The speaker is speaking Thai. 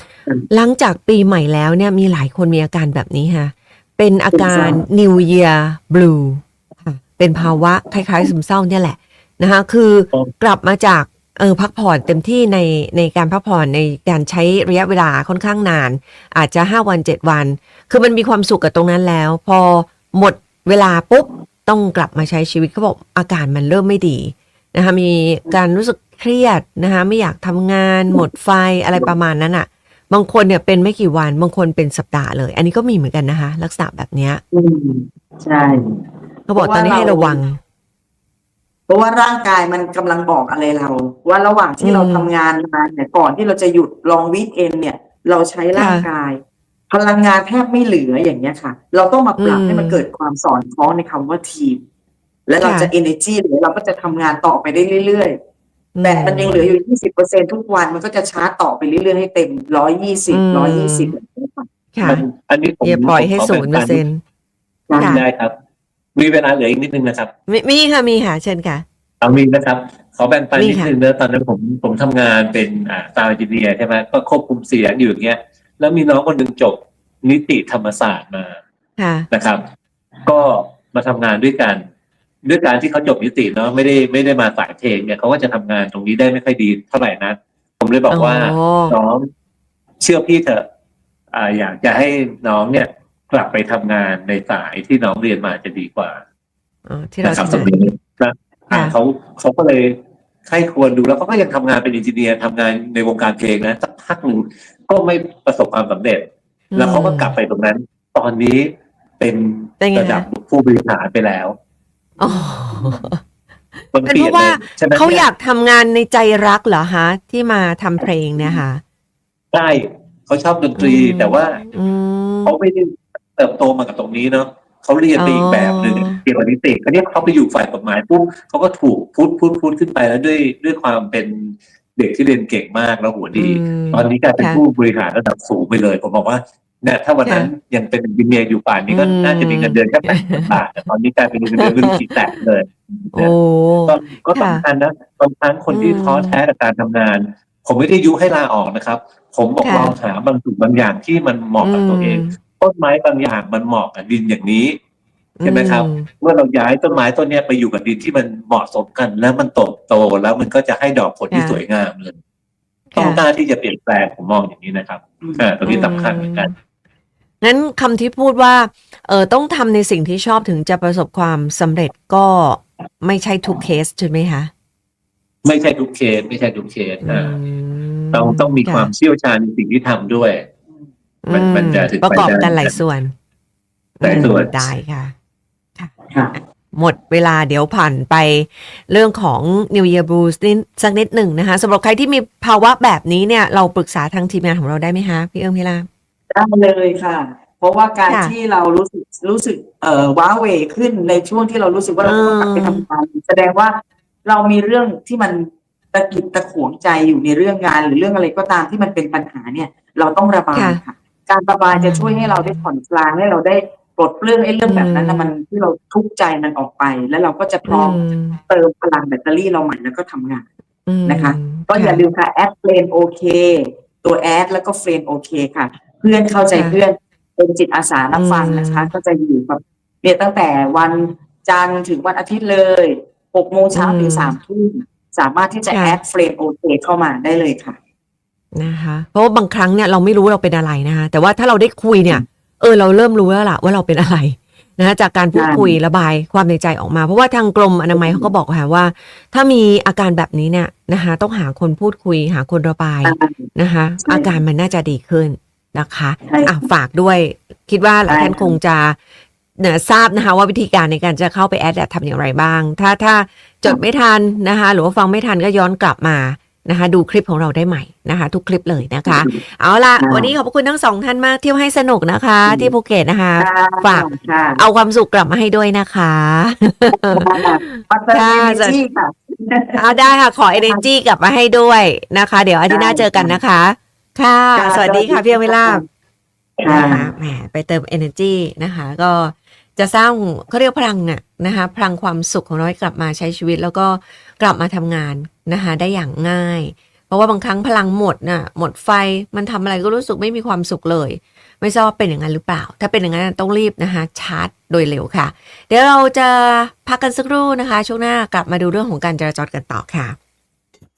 หลังจากปีใหม่แล้วเนี่ยมีหลายคนมีอาการแบบนี้ค่ะเเป็นอาการ New Year Blue ค่ะเป็นภาวะคล้ายๆซึมเศร้าเนี่ยแหละนะคะคือครับกลับมาจาก เออพักผ่อนเต็มที่ในในการพักผ่อนในการใช้ระยะเวลาค่อนข้างนาน อาจจะ5วัน7วัน คือมันมีความสุขกับตรงนั้นแล้ว พอหมดเวลาปุ๊บต้องกลับมาใช้ชีวิตเขาบอกอาการมันเริ่มไม่ดีนะคะมีการรู้สึกเครียดนะคะไม่อยากทำงานหมดไฟอะไรประมาณนั้นอะ บางคนเนี่ยเป็นไม่กี่วันบางคนเป็นสัปดาห์เลย อันนี้ก็มีเหมือนกันนะคะ ลักษณะแบบเนี้ยอืมใช่เขาบอกตอนนี้ให้ระวังเพ ราะว่าร่างกายมันกำลังบอกอะไรเรา ว่าระหว่างที่อืมเราทำงานมาเนี่ยก่อนที่เราจะหยุดลองวีคเอนเนี่ย เราใช้ร่างกาย พลังงานแทบไม่เหลืออย่างเงี้ยค่ะ เราต้องมาปรับอืมให้มันเกิดความสอนคล้องในคำว่าทีม และเราค่ะจะ energy เหลือเราก็จะทำงานต่อไปได้เรื่อยๆแบตมันยังเหลืออยู่20%ทุกวันมันก็จะชาร์จต่อไปเรื่อยๆให้เต็ม120 120แบบนี้ค่ะค่ะมันอันนี้ผมอย่าปล่อยให้ผมขศูนย์เปอร์เซ็นต์ค่ะได้ครับ มีเวลาเหลืออีกนิดนึงนะครับ มีมีค่ะมีค่ะเชิญค่ะ เอามีนะครับ ขอแบ่งปันมีนิดค่ะ นึงนะตอนนั้นผมผมทำงานเป็นอ่าซาวด์เอนจิเนียร์ใช่ไหมก็ควบคุมเสียงอยู่อย่างเงี้ยแล้วมีน้องคนหนึ่งจบนิติธรรมศาสตร์มา ค่ะนะครับ ก็มาทำงานด้วยกัน ด้วยการที่เขาจบนิติเนาะไม่ได้ไม่ได้มาสายเพลงเนี่ยเขาก็จะทำงานตรงนี้ได้ไม่ค่อยดีเท่าไหร่นะผมเลยบอกว่าอ๋อน้องเชื่อพี่เถอะอ่าอยากจะให้น้องเนี่ย กลับไปทำงานในสายที่น้องเรียนมาจะดีกว่าอ๋อที่เรานะครับทำตรงนี้นะอ่าค่ะเขาเขาก็เลยใครควรดูแล้วเขาก็ยังทำงานเป็นอินจิเนียร์ทำงานในวงการเพลงนะสักพักหนึ่งก็ไม่ประสบความสำเร็จ แล้วเขาก็กลับไปตรงนั้น ตอนนี้เป็นเป็นไงระดับคะผู้บริหารไปแล้วอ๋อมันเป็นเปลี่เพยนราะว่าเลยใช่ไหมเขาอยากทำงานในใจรักเหรอคะที่มาทำเพลงเนี่ยค่ะใช่เขาชอบดนตรีอืมแต่ว่าอืมเขาไม่ได้ เติบโตมากับตรงนี้เนาะเขาเรียนไปอีกแบบหนึ่งอ๋อเกี่ยวกับนิติเขาเนี่ยเขาไปอยู่ฝ่ายกฎหมายปุ๊บเขาก็ถูกพุทพุทพุทขึ้นไปแล้วด้วยด้วยความเป็นเด็กที่เรียนเก่งมากแล้วหัวดีมตอนนี้กลายเป็นค่ะผู้บริหารระดับสูงไปเลย ผมบอกว่าเนี่ยถ้าวันนั้นค่ะยังเป็นอินจิเนียร์อยู่ป่านนี้ก็อืมน่าจะมีเงินเดือนแค่แปดพันบาทแต่ตอนนี้กลายเป็นเงินเดือนไม่รู้กี่แสนเลยโอ้ก็ก็ค่ะสำคัญนะบางครั้งคนที่อืมท้อแท้กับการทำงาน ผมไม่ได้ยุให้ลาออกนะครับ ผมบอกค่ะลองหาบางสิ่งบางอย่างที่มันเหมาะกับตัวเอง ต้นไม้บางอย่างมันเหมาะกับดินอย่างนี้เห็นไหมครับอืเมื่อเราย้ายต้นไม้ต้นเนี้ยไปอยู่กับดินที่มันเหมาะสมกัน แล้วมันโตโตแล้วมันก็จะให้ดอกผลที่ค่ะสวยงามเลยต้องค่ะกล้าที่จะเปลี่ยนแปลงผมมองอย่างนี้นะครับอ่าตรงนี้สำคัญเหมือนกันงั้นคำที่พูดว่าเออต้องทำในสิ่งที่ชอบถึงจะประสบความสำเร็จก็ไม่ใช่ทุกเคสใช่ไหมคะไม่ใช่ทุกเคสไม่ใช่ทุกเคสอ่าอืมต้องต้องมีค่ะความเชี่ยวชาญในสิ่งที่ทำด้วย มันมันจะถึงประกอบไปได้กันหลายส่วนหลายส่วนอืมได้ค่ะค่ะหมดเวลาเดี๋ยวผ่านไปเรื่องของ New Year Blues นิดสักนิดหนึ่งนะคะสำหรับใครที่มีภาวะแบบนี้เนี่ย เราปรึกษาทางทีมงานของเราได้ไหมคะพี่เอิงพี่ลาบได้เลยค่ะ เพราะว่าการค่ะที่เรารู้สึกรู้สึกเอ่อว้าเหวขึ้นในช่วงที่เรารู้สึกว่าเราต้องกลับไปทำงานแสดงว่าเรามีเรื่องที่มันตะกิดตะขวงใจอยู่ในเรื่องงาน หรือเรื่องอะไรก็ตามที่มันเป็นปัญหาเนี่ย เราต้องระบายค่ะค่ะ การระบายจะช่วยให้เราได้ผ่อนคลายให้เราได้ปลดเปลื้องไอ้เรื่องแบบนั้นนะอืมมันที่เราทุกข์ใจมันออกไป แล้วเราก็จะพร้อมอืมเติมพลังแบตเตอรี่เราใหม่แล้วก็ทำงานอืมนะคะ ก็อย่าลืมค่ะแอดเฟรนโอเคตัวแอดแล้วก็เฟรนโอเคค่ะ เพื่อนเข้าใจค่ะเพื่อนเป็นจิตอาสารับฟังนะคะอืมก็จะอยู่กับเนี่ยตั้งแต่วันจันทร์ถึงวันอาทิตย์เลยหกโมงเช้าอืมถึงสามทุ่มสามารถที่จะค่ะแอดเฟรนโอเคเข้ามาได้เลยค่ะ นะคะเพราะว่าบางครั้งเนี่ยเราไม่รู้เราเป็นอะไรนะคะแต่ว่าถ้าเราได้คุยเนี่ย เออเราเริ่มรู้แล้วล่ะว่าเราเป็นอะไรนะคะจากการพูดใช่คุยระบายความในใจออกมา เพราะว่าทางกรมอนามัยเขาก็บอกค่ะว่า ถ้ามีอาการแบบนี้เนี่ยนะคะต้องหาคนพูดคุย หาคนระบายอ่านะคะใช่อาการมันน่าจะดีขึ้นนะคะใช่อะฝากด้วยคิดว่าหลายใช่ท่านค่ะคงจะเนี่ยทราบนะคะว่าวิธีการในการจะเข้าไปแอดแทำอย่างไรบ้าง ถ้าถ้าจดไม่ทันนะคะหรือว่าฟังไม่ทันก็ย้อนกลับมา นะคะ ดูคลิปของเราได้ใหม่นะคะ ทุกคลิปเลยนะคะ เอาล่ะค่ะวันนี้ขอบพระคุณทั้งสองท่านมากเที่ยวให้สนุกนะคะ ที่ภูเก็ตนะคะ ฝากค่ะเอาความสุขกลับมาให้ด้วยนะคะมาเติมค่ะ energy ค่ะเอาได้ค่ะ ขอ energy กลับมาให้ด้วยนะคะ เดี๋ยวอาทิตย์หน้าได้เจอกันนะคะ ค่ะค่ะสวัสดีค่ะสวัสดีพี่อเวลาบค่ะนะคะแหมไปเติม energy นะคะ ก็จะสร้างเขาเรียกพลังน่ะนะคะ พลังความสุขของเราให้กลับมาใช้ชีวิต แล้วก็กลับมาทำงาน นะคะได้อย่างง่าย เพราะว่าบางครั้งพลังหมดน่ะหมดไฟมันทำอะไรก็รู้สึกไม่มีความสุขเลย ไม่ทราบว่าเป็นอย่างนั้นหรือเปล่า ถ้าเป็นอย่างนั้นต้องรีบนะคะชาร์จโดยเร็วค่ะ เดี๋ยวเราจะพักกันสักครู่นะคะ ช่วงหน้ากลับมาดูเรื่องของการจราจรกันต่อค่ะ